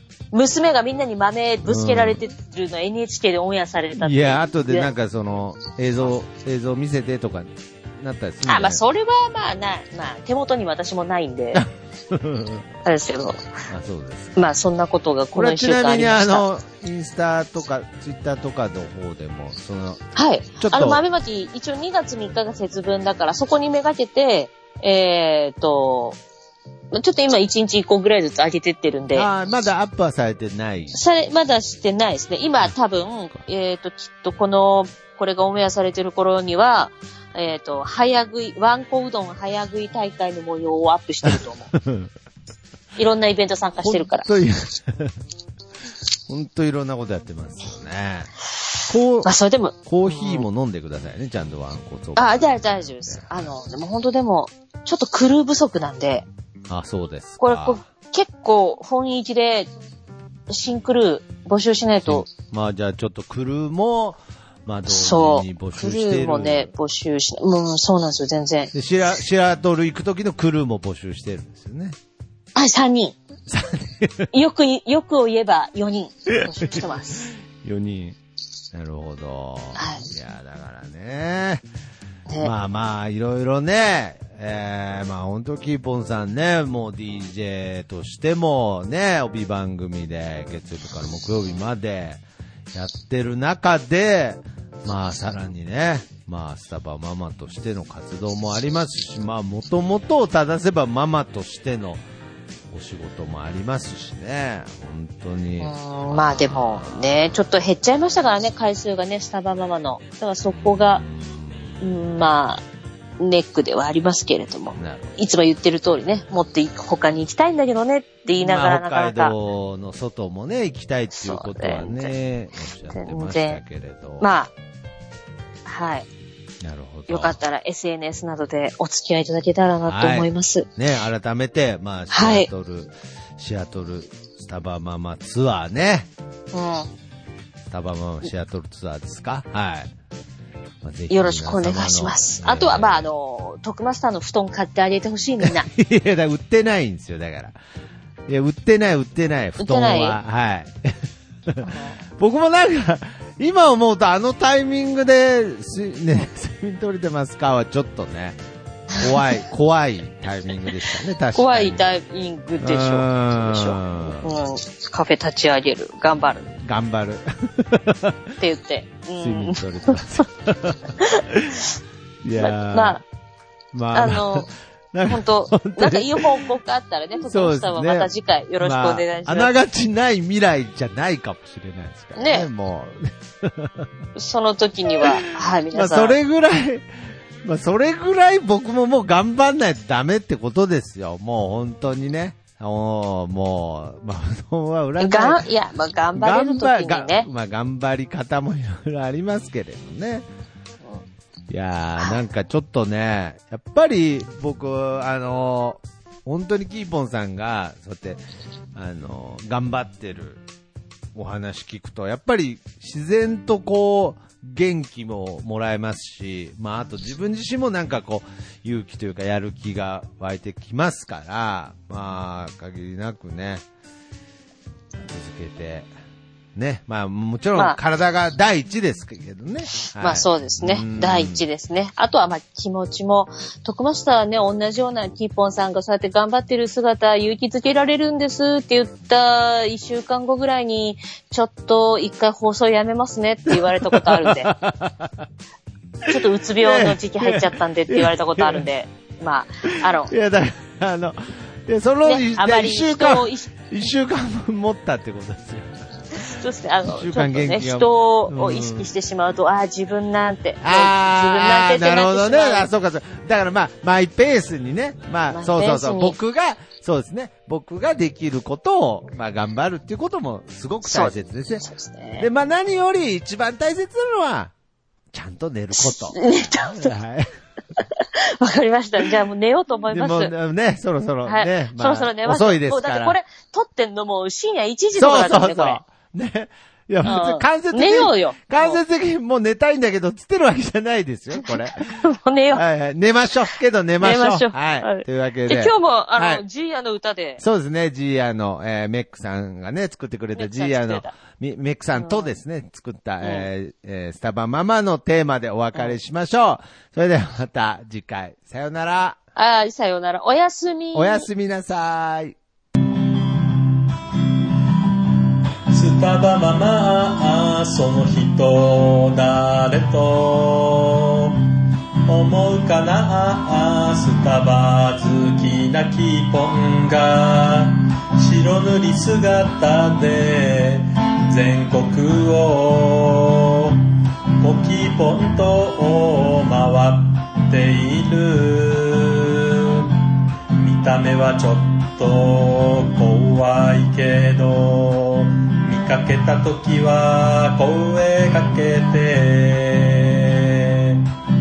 娘がみんなに豆ぶつけられてるの NHK でオンエアされたっていや、後でなんか。かその、映像、映像見せてとか、なったりするんじゃないあ、まあ、それはまあな、まあ、手元に私もないんで、 あれですけど、あ、そうです。まあ、そんなことがここのれ一ち週間なあみりにまあした。の、インスタとか、ツイッターとかの方でも、その、はい。ちょっとあの、豆まき、一応2月3日が節分だから、そこにめがけて、えーっと、まあちょっと今1日1個ぐらいずつ上げてってるんで、あーまだアップはされてない。され、まだしてないですね。今多分、えーっと、きっとこの、これがオンエアされてる頃には、えーっと、早食い、ワンコうどん早食い大会の模様をアップしてると思う。 いろんなイベント参加してるから。本当に、 本当いろんなことやってますよね。こうまあ、、それでも、コーヒーも飲んでくださいね、ちゃんとワンコと。あ、大大丈夫です。あの、でも本当でも、ちょっとクルー不足なんで、あ、そうですか。これこう結構本域で新クルー募集しないと、まあじゃあちょっとクルーも、まあ同そ時う、にク募ル集していーる。もね、募集し、うん、そうなんですよ、全然。でシラ、シアトル行く時のクルーも募集してるんですよね。はい、3人。よくい、よくを言えば4人。募集してます。 4人。なるほど。はいいや、だからね。ね まあまあ、いろいろね、えー、まあ本当キーポンさんね、もう DJ としてもね、帯番組で月曜日から木曜日までやってる中で、まあさらにね、まあスタバママとしての活動もありますし、まあもともとを正せばママとしてのお仕事もありますしね、本当に。うんまあでもね、ちょっと減っちゃいましたからね、回数がね、スタバママの。だからそこが、うんまあ、ネックではありますけれども。なるほどいつも言ってる通りね、もっと他に行きたいんだけどねって言いながまらなあかな北海か。道の外もね、行きたいっていうことはね、おっしゃってましたけれど。まあ、はい。なるほど。よかったら SNS などでお付き合いいただけたらなと思います。ね、改めて、まあ、はシいアトル、シアトル、スタバママツアーね。スタバママシアトルツアーですかはい。まあぜうん。ひよろしくお願いします。あとは、まあ、あ、の、徳マスターの布団買ってあげてほしいみん皆な。様のえーいや、だから売ってないんですよ、だから。いや、売ってない、売ってない、布団売っては。なはい。 僕もなんか、今思うとあのタイミングで、すね、 睡眠取れてますかはちょっとね、怖 い、怖いタイミングでしたね、確かに。 怖いイタイミングでしょ。うんそうでしょ。うん。カフェ立ち上げる。頑張る。ミング。頑張る。って言って。う睡ん眠。取れてます。 いやまーまあ、まあの、なんか 本当なんかいい報告あったらね、徳そうですね松さんはまた次回よろしくお願いします。ああながちない未来じゃないかもしれないですからね。ねもその時には、はい、う。ま皆あ、さん。それぐらい、まあ、それぐらい僕ももう頑張んないとダメってことですよ。もう本当にね。おーもう、まあ、 布団は裏がん、いや、まあ、頑張れる時にがね。まあ、頑張り方もいろいろありますけれどね。いやー、なんかちょっとね、やっぱり僕、あのー本当にキーポンさんが、そうやって、あのー頑張ってるお話聞くと、やっぱり自然とこう、元気ももらえますし、まあ、あと自分自身もなんかこう、勇気というかやる気が湧いてきますから、まあ、限りなくね、続けて、ね、まあ、もちろまんあ体が第一ですけどね。まあそうですね。第一で。ですね。あとはまあ気持ちも、徳マスターはね、同じようなキーポンさんがそうやって頑張ってる姿、勇気づけられるんですって言った一週間後ぐらいに、ちょっと一回放送やめますねって言われたこと あるんで。ちょっとうつ病の時期入っちゃったんでって言われたことあるんで、まあ、あの い、や、だから、あの、でその、ね、あまり一週人間を、意識一週間分持ったってことですよ。そうですね、あの、一週ちょっと間元気がね、人うをん意識してしまうと、ああ、自分なんて、あー、自分なんてってなるほどね。なあ、ってしまうそうかそう。だからまあ、マイペースにね。まマあ、イそうそうそペースう。に僕が、そうですね。僕ができることを、まあ、頑張るっていうこともすごく大切ですね。そうですで、ね。まあ、何より一番大切なのは、ちゃんと寝ること。寝たはい。 わかりました。じゃあもう寝ようと思いでます。もうね、そろそろね、はい、まあそろそろ寝ます。遅いですかもうだってら。これ、撮ってんのもう深夜1時とそうかだそからうね、そうこれ。。ね。いや、うん別に間接的に、寝ようよ間接的にもう寝たいんだけど、つってるわけじゃないですよ、これ。もう寝よう。はいはい。寝ましょう。けど寝ましょう。寝ましょうはい。はいというわけで。で、今日も、あの、はいジーヤの歌で、そうですね、ジーヤの、えーメックさんがね、作ってくれたメックジさんーヤの作ってた、みメックさんとですね、作った、えーえースタバママのテーマでお別れしましょう。それではまた次回、さよなら。ああ、さようなら、おやすみ。おやすみなさい。スタバママその人誰と思うかなスタバ好きなキーポンが白塗り姿で全国をポキポンと回っている見た目はちょっと怖いけど見かけた時は声かけて